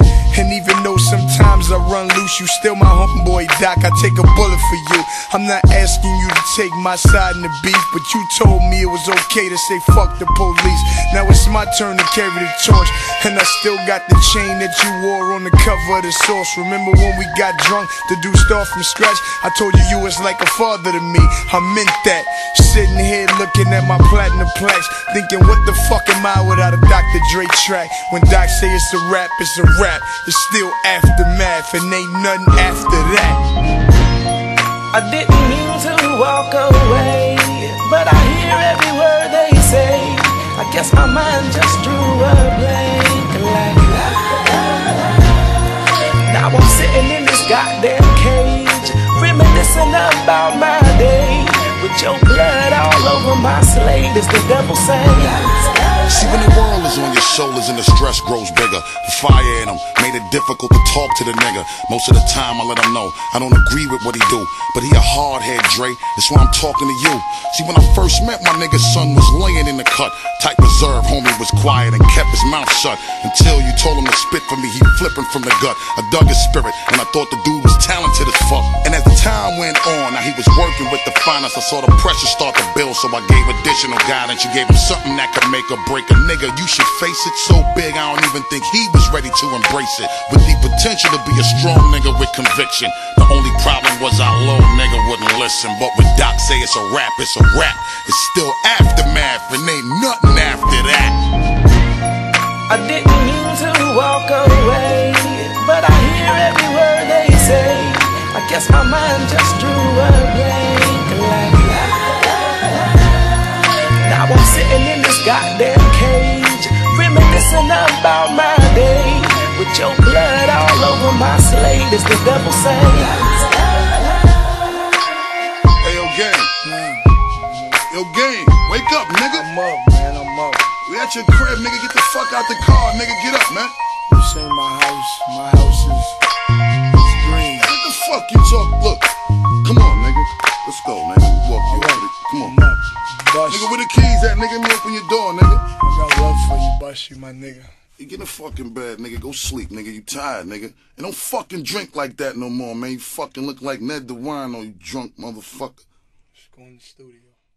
And even though sometimes I run loose, you still my homeboy, Doc. I take a bullet for you. I'm not asking you to take my side in the beef, but you told me it was okay to say fuck the police. My turn to carry the torch, and I still got the chain that you wore on the cover of the source. Remember when we got drunk to do stuff from scratch? I told you you was like a father to me. I meant that. Sitting here looking at my platinum plaques, thinking what the fuck am I without a Dr. Dre track? When Doc say it's a rap, it's a rap. It's still aftermath, and ain't nothing after that. I didn't mean to walk away, but I hear every word they. I guess my mind just drew a blank like. Now I'm sitting in this goddamn cage, shoulders and the stress grows bigger, the fire in them made it difficult to talk to the nigga. Most of the time, I let him know I don't agree with what he do, but he a hard head, Dre. That's why I'm talking to you. See, when I first met my nigga, son was laying in the cut. Type reserve, homie was quiet and kept his mouth shut until you told him to spit for me. He flipping from the gut. I dug his spirit, and I thought the dude was talented as fuck. And as the time went on, now he was working with the finest. I saw the pressure start to build, so I gave additional guidance. You gave him something that could make or break a nigga. You should face it so big, I don't even think he was ready to embrace it. With the potential to be a strong nigga with conviction. The only problem was our little nigga wouldn't listen. But when Doc say it's a rap, it's a rap. It's still aftermath, and ain't nothing after that. I didn't mean to walk away, but I hear every word they say. I guess my mind just drew a blank like la la la. Now I'm sitting in this goddamn cage, reminiscing about my day. With your blood all over my slate, as the devil says. Hey, yo, gang. Hmm. Yo, gang. Wake up, nigga. I'm up, man, I'm up. We at your crib, nigga. Get the fuck out the car, nigga. Get up, man. This ain't my house. My house is, is green. What the fuck you talk? Look. Come on, nigga. Let's go, man. Walk you out. Come on. I'm. Bust. Nigga, where the keys at, nigga? Let me open your door, nigga. I got love for you, my nigga. You get in the fucking bed, nigga. Go sleep, nigga. You tired, nigga. And don't fucking drink like that no more, man. You fucking look like Ned DeWine, you drunk motherfucker. Just go in the studio.